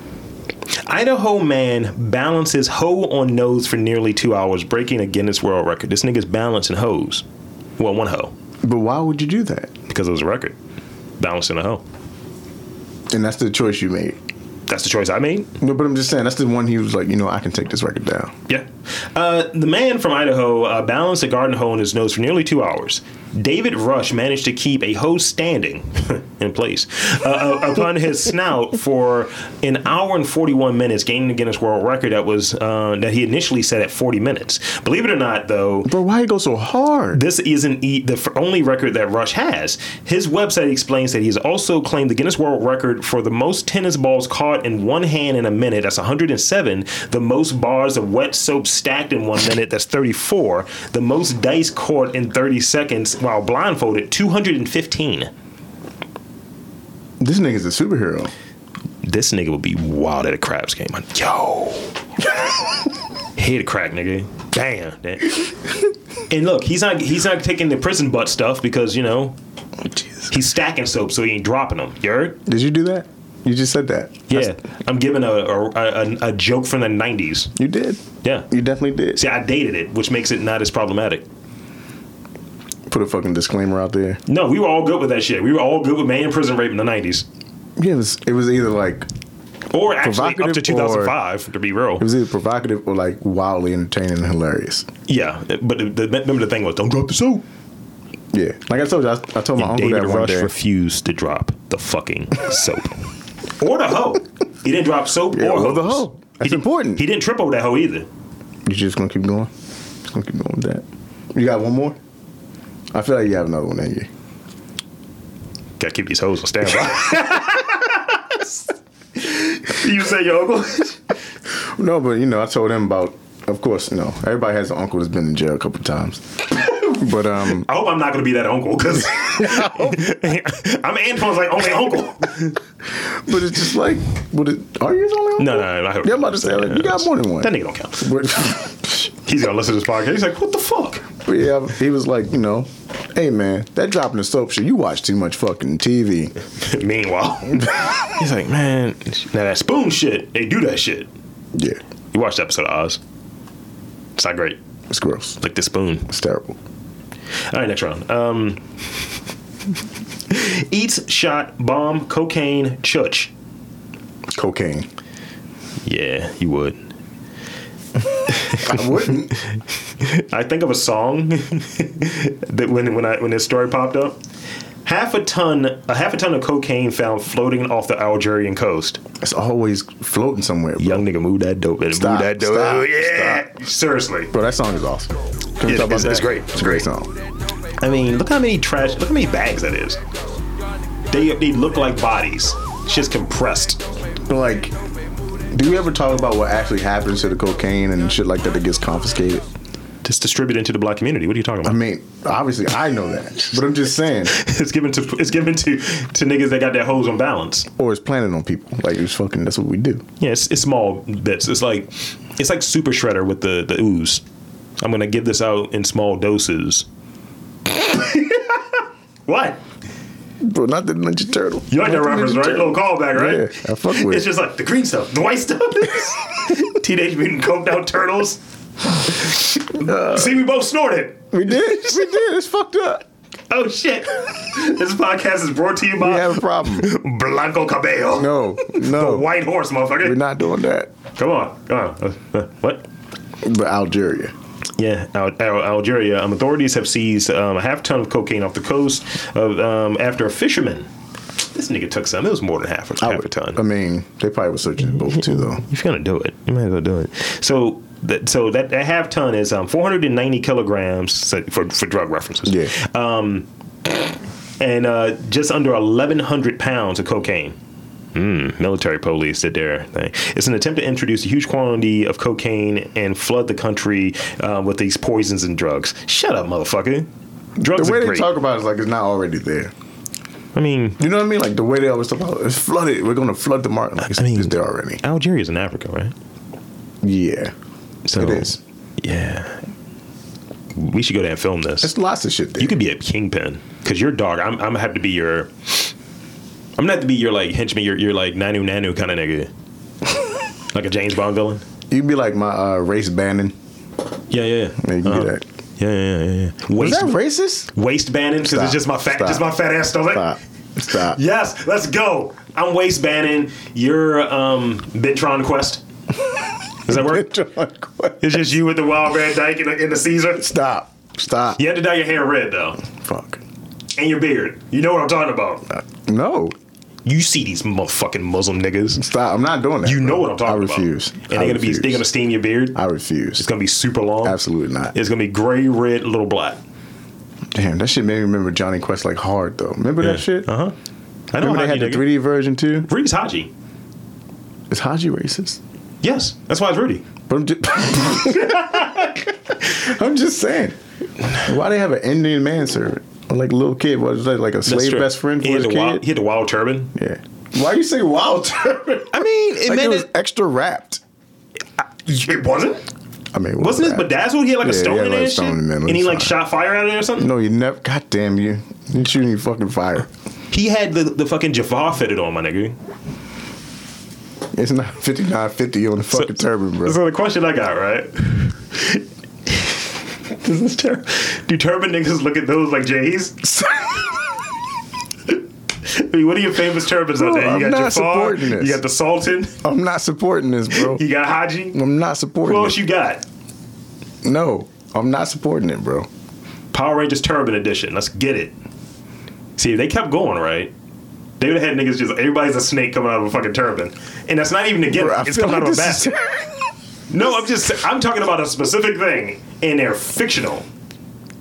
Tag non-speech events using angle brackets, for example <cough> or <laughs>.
Idaho man balances hoe on nose for nearly two hours, breaking a Guinness World Record. This nigga's balancing hoes. Well, one hoe, But why would you do that? because it was a record. Balancing a hoe. And that's the choice you made. That's the choice I made. No, but I'm just saying that's the one he was like, you know, I can take this record down. Yeah. Uh, the man from Idaho uh, balanced a garden hoe in his nose for nearly two hours. David Rush managed to keep a hoe standing <laughs> in place uh, uh, upon his snout for an hour and 41 minutes, gaining the Guinness World Record that was uh, that he initially set at 40 minutes. Believe it or not, though, Bro, why you go so hard? this isn't e- the f- only record that Rush has. His website explains that he's also claimed the Guinness World Record for the most tennis balls caught in one hand in a minute. That's 107. The most bars of wet soap stacked in one minute. That's 34. The most dice caught in 30 seconds while blindfolded. 215. This nigga's a superhero. <laughs> Oh, This nigga would be wild at a craps game. Yo. Head crack, nigga. Damn. that- and look, he's not he's not taking the prison butt stuff because you know Jesus. he's stacking soap, so he ain't dropping them. You heard? Did you do that? You just said that. Yeah, I'm giving a a, a a joke from the '90s. You did. Yeah. You definitely did. See, I dated it, which makes it not as problematic. Put a fucking disclaimer out there. No, we were all good with that shit. We were all good with man prison rape in the '90s, Yeah, it was, it was either like or actually up Provocative to or- 2005, to be real. it was either provocative or like wildly entertaining and hilarious. Yeah, but the, the, remember the thing was, don't drop the soap. Yeah, like I told you, I, I told my And uncle David that one Rush day. refused to drop the <laughs> fucking soap or the hoe. He didn't drop soap Yeah, or or the hose. hoe. He That's didn't- important. He didn't trip over that hoe either. you just gonna keep going? Just gonna keep going with that. You got one more? I feel like you have another one in you. Gotta keep these hoes on standby. <laughs> <laughs> you say your uncle? No, but you know, I told him about. Of course, you know, everybody has an uncle that's been in jail a couple <laughs> times. but um, I hope I'm not gonna be that uncle <laughs> because I'm Antoine's like only uncle. but it's just like, what it, are you his only uncle? No, no, no. I hope Yeah, I'm about to say, like, you got more than one. That nigga don't count. <laughs> But, He's gonna listen to this podcast. He's like, what the fuck? <laughs> but yeah, he was like, you know, hey man, that dropping the soap shit. You watch too much fucking TV. <laughs> Meanwhile, he's like, man, now that spoon shit, they do that shit. Yeah, You watched the episode of Oz. It's not great. it's gross. Like the spoon. It's terrible. All right, next round. Um, <laughs> eats, shot, bomb, cocaine, church. <laughs> Cocaine. Yeah, you would. I wouldn't. I think of a song <laughs> that when when I when this story popped up, half a ton a half a ton of cocaine found floating off the Algerian coast. It's always floating somewhere. Bro, Young nigga, move that dope and Stop, move that dope. stop, Oh, yeah, seriously. Bro, that song is awesome. Can we It- talk about it's- it's that? great. It's a great song. I mean, look how many trash. Look how many bags that is. They they look like bodies. Shit's compressed. But like, do you ever talk about what actually happens to the cocaine and shit like that that gets confiscated? Just distributed into the black community. What are you talking I about? mean, obviously I know that, but I'm just saying, <laughs> it's given to it's given to to niggas that got their hoes on balance. or it's planted on people. Like it's fucking. That's what we do. Yeah, it's, it's small bits. It's like it's like super shredder with the the ooze. I'm gonna give this out in small doses. <laughs> what? Bro, not the Ninja Turtle. You like that reference, right? Little callback, right? Yeah, I fuck with It's it. just like the green stuff, the white stuff, <laughs> teenage mutant coked <laughs> out turtles. Uh. See, we both snorted. We did. We did. It's fucked up. Oh shit! this podcast is brought to you We by have a problem. Blanco Cabello. <laughs> No, no. The white horse, motherfucker. We're not doing that. Come on, come on. Uh, uh, what? But Algeria. Yeah, Al- Al- Algeria. Um, authorities have seized um, a half ton of cocaine off the coast of, um, after a fisherman. This nigga took some. It was more than half, a- Oh, half a ton. I mean, they probably were searching both too, <laughs> though. if you're gonna do it, you might as well do it. So. That, so that, that half ton is um, 490 kilograms so- for, for drug references. Um, Yeah. And uh, just under 1,100 pounds of cocaine. Mm, military police did their thing. It's an attempt to introduce a huge quantity of cocaine and flood the country uh, with these poisons and drugs. Shut up, motherfucker. Drugs the way are they great. talk about it is like it's not already there. I mean, You know what I mean? Like the way they always talk about it, it's flooded. We're gonna flood the market. Like, it's, I mean- it's there already. Algeria's in Africa, right? Yeah, So it is. Yeah. We should go there and film this. It's lots of shit there. you could be a kingpin because your dog. I'm, I'm gonna have to be your. I'm gonna have to be your like henchman. Your your like nanu nanu kind of nigga, <laughs> like a James Bond villain. You could be like my uh, race Bannon. Yeah, Yeah, yeah, yeah, you can do Uh-huh. that. yeah, yeah, yeah, yeah. Was Waist, that racist? waist banding because Stop. it's just my fat, Stop. just my fat ass stomach. Stop. Stop. Yes, let's go. I'm waist banding. You're um, Bentron Quest. Does that <laughs> work? It's just you with the wild red dyke and the, and the Caesar. Stop. Stop. You had to dye your hair red though, Fuck. and your beard. You know what I'm talking about. No. You see these motherfucking Muslim niggas. Stop. I'm not doing that. You know bro. what I'm talking I about. refuse. And I they're gonna be refuse. they're gonna steam your beard. I refuse. It's gonna be super long. Absolutely not. It's gonna be gray, red, little black. Damn, that shit made me remember Johnny Quest like hard though. Remember that shit? Uh huh. I know Remember they had the 3D version too? Rudy's Haji. Is Haji racist? Yes, that's why it's Rudy. But I'm just, <laughs> I'm just saying. Why they have an Indian manservant? Or like a little kid? What is that? Like a slave true. best friend for He had his the kid? wild, he had the wild turban. Yeah. Why you say wild turban? I mean, it <laughs> Like made it was it, extra wrapped. it. wasn't. I mean, what Wasn't this that? bedazzled? He had like Yeah, a he stone had, like, in there a and stone shit? in the middle. And he It's like fine. shot fire out of there or something? No, you never. God damn you! You shooting your fucking fire. He had the, the fucking Jafar fitted on, my nigga. It's not fifty nine fifty on the fucking turban, bro. So the question I got, right? <laughs> Does this tur- do turban niggas look at those like J's? <laughs> I mean, what are your famous turbans out Bro, there? You I'm got not Jafar, supporting this. you got the Sultan, I'm not supporting this, bro. you got Haji. I'm not supporting Who it. else you got? no, I'm not supporting it, bro. Power Rangers Turban Edition. Let's get it. See, if they kept going, right? They would have had niggas just everybody's a snake coming out of a fucking turban, and that's not even a gimmick. Bro, I it's feel coming like out of a this is- basket. no, I'm just I'm talking about a specific thing, and they're fictional.